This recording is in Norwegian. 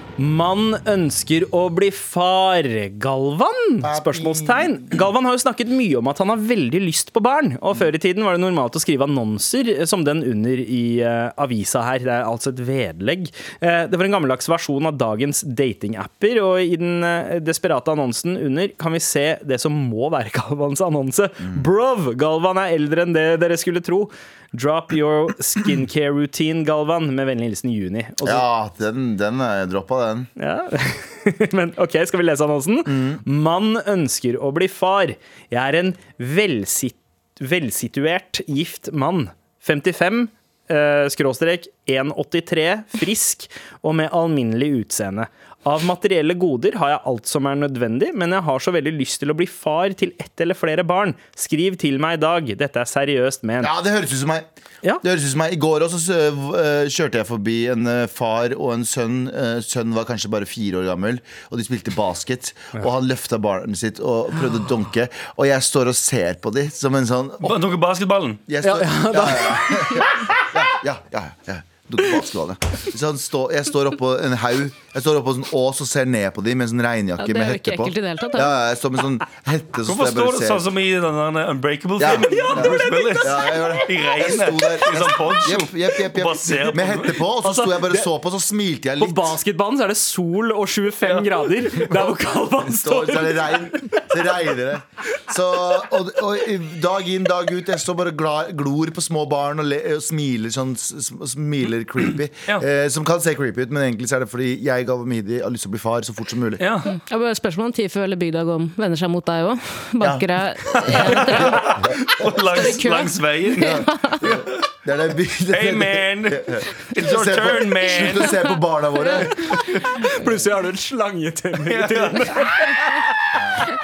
Mann ønsker å bli far. Galvan? Spørsmålstegn. Galvan har jo snakket mye om at han har veldig lyst på barn. Og før i tiden var det normalt å skrive annonser eh, som den under i uh, avisa her. Det er altså et vedlegg. Uh, det var en gammeldags versjon av dagens datingapper, og i den uh, desperate annonsen under kan vi se det som må være Galvans annonse. Brov! Galvan er eldre enn det dere skulle tro. Drop your skincare routine, Galvan. Med vennlig hilsen Juni. Også. Ja, den, den er droppa, den. ja. Men ok, skal vi lese annonsen? Mann ønsker å bli far. Jeg er en velsit velsituert gift mann. 55, eh, skråstrek 1,83, frisk og med alminnelig utseende. Av materielle goder har jeg alt som er nødvendig, men jeg har så veldig lyst til å bli far til ett eller flere barn. Skriv til meg i dag. Dette er seriøst ment. Ja, det høres ut som meg. Ja. Det høres ut som meg I går også så, uh, kjørte jeg forbi en uh, far og en sønn. Uh, sønnen var kanskje bare fire år gammel, og de spilte basket. Og han løfta barnet sitt og prøvde å dunke, Og jeg står og ser på dem som en sånn Ba- basketballen? jeg står, ja, ja, ja, ja, ja, ja, Så han jeg står oppå en haug Jeg står oppå en sånn ås og ser ned på dem med en sånn regnjakke Ja, med hette på. Ja, jeg står med sånn hette, Hvorfor står du sånn som i den der Unbreakable-filmen? Ja, ja, Bruce Willis. Ja, jeg gjør det. I regnet. I sånn poncho. Med hette på, og så sto jeg bare og så på, så smilte jeg På basketbanen så er det sol og 25 grader. Der hvor kaldvann Står, så er det regn. Så regner det. Så, og, og dag inn, dag ut, jeg står bare glad, glor på små barn og, le, og smiler sånn s- s- creepy. Ja. Eh, som kan se creepy ut, men egentlig så er det fordi jeg Galvamidi har lyst til å bli far så fort som mulig. Ja. Mm. Spørsmål om Tifu eller bygda Gom vender seg mot deg òg. Banker deg langs, langs veien. Det er det, det, Hey man, it's your turn, på- turn, Slutt å se på barna våre. Plutselig har du en slangetenner i trynet.